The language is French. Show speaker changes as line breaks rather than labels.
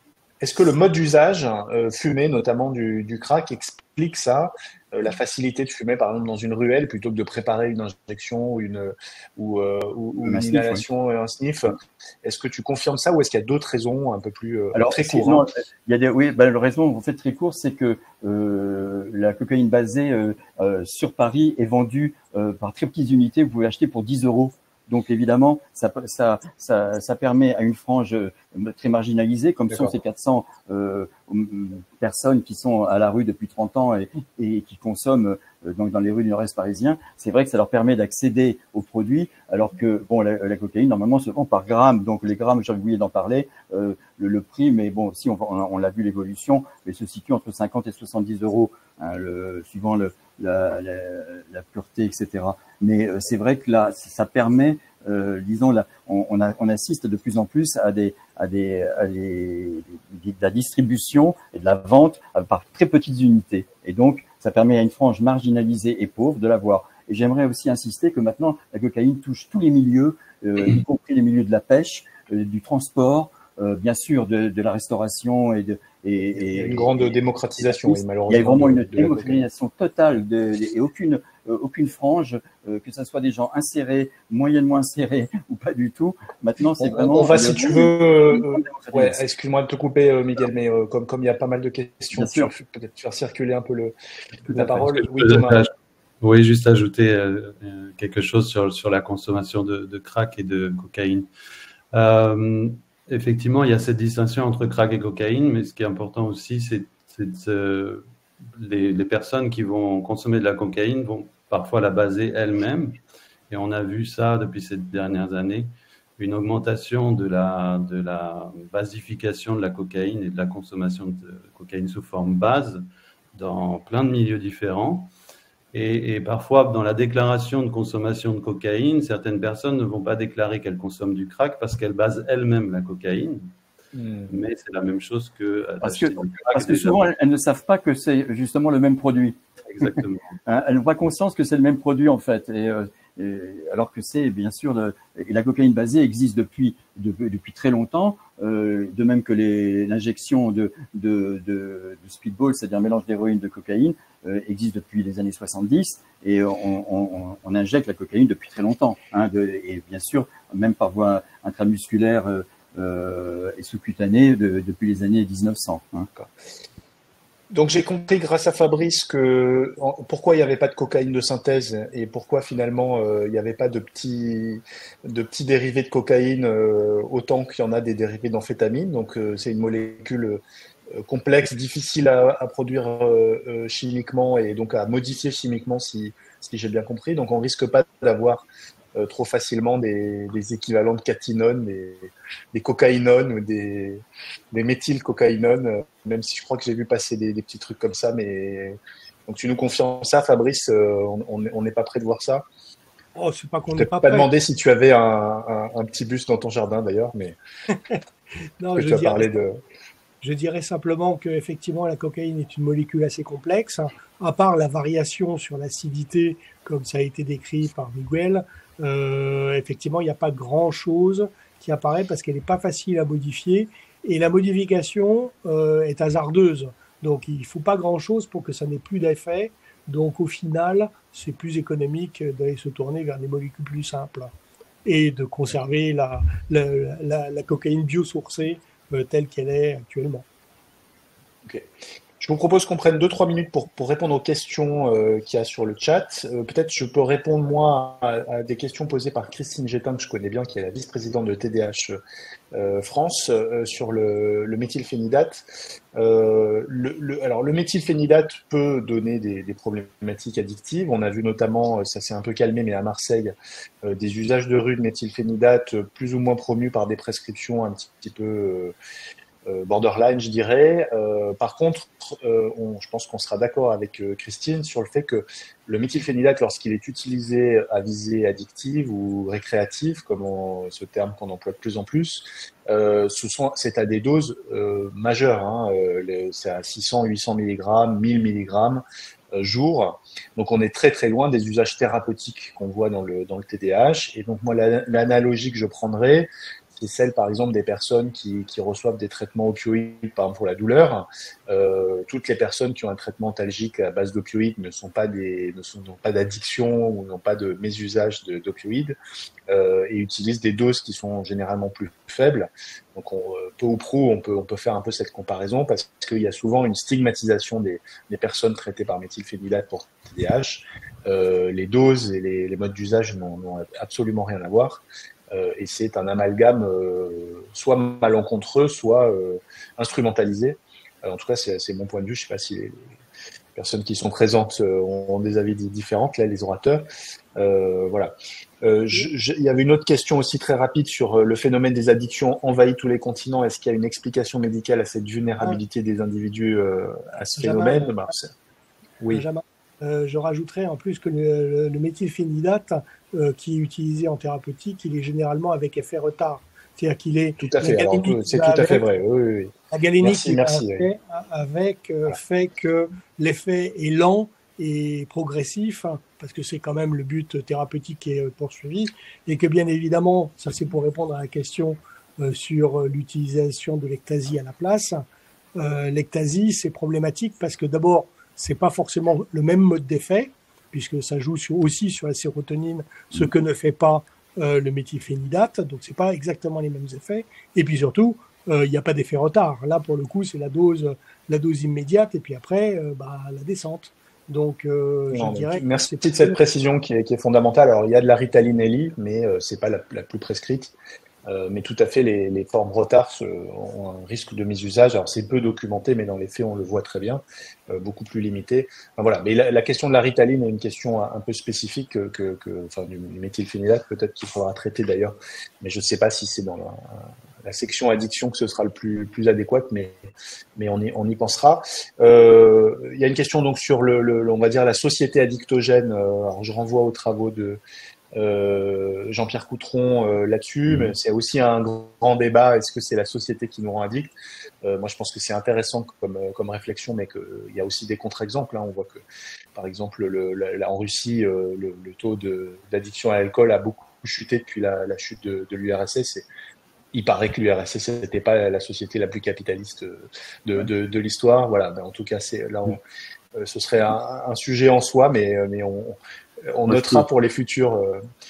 est-ce que le mode d'usage euh, fumé, notamment du, du, crack, explique ça euh, La facilité de fumer, par exemple, dans une ruelle plutôt que de préparer une injection ou une, ou, euh, une inhalation et un sniff? Est-ce que tu confirmes ça ou est-ce qu'il y a d'autres raisons un peu plus
Alors, très courtes il y a des, Oui, bah, la raison en fait très courte, c'est que la cocaïne basée sur Paris est vendue par très petites unités. Vous pouvez acheter pour 10 euros donc évidemment, ça, ça, ça, ça, permet à une frange euh, très marginalisée, comme sont ces 400 euh, personnes qui sont à la rue depuis 30 ans et, et qui consomment euh, donc dans les rues du nord-est parisien, c'est vrai que ça leur permet d'accéder aux produits, alors que bon, la, cocaïne normalement se vend par gramme, donc les grammes, j'ai oublié d'en parler, euh, le, prix, mais bon, si on, on, l'a vu l'évolution, mais se situe entre 50 et 70 euros, hein, le, suivant le, la, la, la, pureté, etc. Mais euh, c'est vrai que là, ça permet, euh, disons, là, on, assiste de plus en plus à des, à des, à des, de la distribution et de la vente par très petites unités. Et donc, ça permet à une frange marginalisée et pauvre de l'avoir. Et j'aimerais aussi insister que maintenant, la cocaïne touche tous les milieux, euh, y compris les milieux de la pêche, euh, du transport, euh, bien sûr de, de, la restauration et de et,
et, une grande démocratisation.
malheureusement, il y a vraiment une démocratisation totale de, et aucune euh, aucune frange, euh, que ce soit des gens insérés, moyennement insérés ou pas du tout. Maintenant, c'est vraiment.
On va, si tu veux. ouais, excuse-moi de te couper, Miguel, mais comme comme il y a pas mal de questions, peut-être faire circuler un peu le, la parole.
Oui, Thomas. Oui, juste ajouter quelque chose sur, sur la consommation de, de crack et de cocaïne. Euh, Effectivement, il y a cette distinction entre crack et cocaïne, mais ce qui est important aussi, c'est que les, les, personnes qui vont consommer de la cocaïne vont parfois la baser elles-mêmes. Et on a vu ça depuis ces dernières années, une augmentation de la, de la basification de la cocaïne et de la consommation de cocaïne sous forme base dans plein de milieux différents. Et, parfois, dans la déclaration de consommation de cocaïne, certaines personnes ne vont pas déclarer qu'elles consomment du crack parce qu'elles basent elles-mêmes la cocaïne. Hmm. Mais c'est la même chose que.
Parce que, parce que souvent, elles, ne savent pas que c'est justement le même produit.
Exactement.
Hein, elles n'ont pas conscience que c'est le même produit, en fait. Et, euh, alors que c'est bien sûr la cocaïne basée existe depuis depuis très longtemps, euh, de même que l'injection de, de, de, de, speedball, c'est-à-dire mélange d'héroïne de cocaïne, euh, existe depuis les années 70 et on, on, on, injecte la cocaïne depuis très longtemps. Hein, de, et bien sûr, même par voie intramusculaire euh, euh et sous-cutanée depuis les années 1900. Hein.
Donc j'ai compris grâce à Fabrice que pourquoi il n'y avait pas de cocaïne de synthèse et pourquoi finalement euh, il n'y avait pas de petits, dérivés de cocaïne euh, autant qu'il y en a des dérivés d'amphétamine. Donc euh, c'est une molécule complexe, difficile à, à produire chimiquement et donc à modifier chimiquement si, si j'ai bien compris. Donc on risque pas d'avoir euh, trop facilement des, des, équivalents de catinone, des, des cocaïnones ou des, des méthylcocaïnones, euh, même si je crois que j'ai vu passer des, des, petits trucs comme ça. Mais donc tu nous confirmes ça, Fabrice euh, On n'est pas prêt de voir ça.
Oh, c'est pas qu'on n'est
pas, pas demandé si tu avais un, un, un, petit bus dans ton jardin d'ailleurs, mais
non, je, dirais, de... je dirais simplement que effectivement la cocaïne est une molécule assez complexe. À part la variation sur l'acidité, comme ça a été décrit par Miguel, effectivement, il n'y a pas grand-chose qui apparaît parce qu'elle n'est pas facile à modifier et la modification euh, est hasardeuse. Donc il ne faut pas grand-chose pour que ça n'ait plus d'effet. Donc au final, c'est plus économique d'aller se tourner vers des molécules plus simples et de conserver la, la, cocaïne biosourcée euh, telle qu'elle est actuellement.
Je vous propose qu'on prenne 2-3 minutes pour, répondre aux questions euh, qu'il y a sur le chat. Euh, Peut-être je peux répondre moi à, des questions posées par Christine Gétin, que je connais bien, qui est la vice-présidente de TDH euh, France, sur le, méthylphénidate. Alors le méthylphénidate peut donner des, problématiques addictives. On a vu notamment, ça s'est un peu calmé, mais à Marseille, des usages de rue de méthylphénidate plus ou moins promus par des prescriptions un petit peu borderline, je dirais. par contre, je pense qu'on sera d'accord avec Christine sur le fait que le méthylphénidate, lorsqu'il est utilisé à visée addictive ou récréative, comme ce terme qu'on emploie de plus en plus, c'est à des doses majeures. Hein, c'est à 600, 800 mg, 1000 mg jour. Donc on est très très loin des usages thérapeutiques qu'on voit dans le, dans le TDAH. Et donc moi, l'analogie que je prendrais, c'est celle par exemple des personnes qui, qui, reçoivent des traitements opioïdes, par exemple pour la douleur. Euh, toutes les personnes qui ont un traitement antalgique à base d'opioïdes ne sont pas des, ne sont n'ont pas d'addiction ou n'ont pas de mésusage d'opioïdes euh, et utilisent des doses qui sont généralement plus faibles. Donc on, euh, peu ou prou, on peut on peut faire un peu cette comparaison parce qu'il y a souvent une stigmatisation des, des personnes traitées par méthylphénidate pour TDAH. Les doses et les modes d'usage n'ont absolument rien à voir. Euh, et c'est un amalgame euh, soit malencontreux, soit euh, instrumentalisé. en tout cas, c'est mon point de vue. Je ne sais pas si les, personnes qui sont présentes ont, des avis différents, là, les orateurs. voilà. il y avait une autre question aussi très rapide sur le phénomène des addictions envahit tous les continents. Est-ce qu'il y a une explication médicale à cette vulnérabilité des individus à ce phénomène?
Bah, Oui. Je rajouterais en plus que le, le méthylphénidate euh, qui est utilisé en thérapeutique, il est généralement avec effet retard. C'est-à-dire qu'il est.
Tout à fait, c'est tout à fait vrai. Oui,
La galénique merci, fait avec euh, fait que l'effet est lent et progressif, parce que c'est quand même le but thérapeutique qui est poursuivi, et que bien évidemment, ça c'est pour répondre à la question euh, sur l'utilisation de l'ectasie à la place. l'ectasie, c'est problématique parce que d'abord, c'est pas forcément le même mode d'effet puisque ça joue aussi sur la sérotonine, ce que ne fait pas euh, le méthylphénidate, donc c'est pas exactement les mêmes effets. Et puis surtout, euh, il n'y a pas d'effet retard. Là, pour le coup, c'est la dose, la dose immédiate, et puis après, euh, bah, la descente. Donc, je dirais.
Merci de cette précision qui est, qui est, fondamentale. Alors, il y a de la Ritaline Eli, mais c'est pas la, la, plus prescrite. Euh, mais tout à fait, les, les formes retards ont un risque de mésusage. Alors c'est peu documenté, mais dans les faits, on le voit très bien, euh, beaucoup plus limité. Enfin, voilà. Mais la, la, question de la ritaline est une question un, peu spécifique que, que, que enfin, du méthylphénidate, peut-être qu'il faudra traiter d'ailleurs, mais je ne sais pas si c'est dans la, la, section addiction que ce sera le plus, plus adéquat, mais, mais on, y, on y pensera. Euh, il y a une question donc sur le, le, on va dire la société addictogène. Euh, alors je renvoie aux travaux de euh, Jean-Pierre Coutron euh, là-dessus. mais C'est aussi un grand débat. Est-ce que c'est la société qui nous rend addict? Euh, Moi, je pense que c'est intéressant comme, comme réflexion, mais qu'il y a aussi des contre-exemples. Hein. On voit que, par exemple, le, en Russie, le, le, taux d'addiction à l'alcool a beaucoup chuté depuis la, la chute de, de l'URSS. Il paraît que l'URSS n'était pas la société la plus capitaliste de, de, de l'histoire. Voilà. Ben, en tout cas, c'est là, on, ce serait un, un, sujet en soi, mais, mais on, on notera pour les futurs. Euh,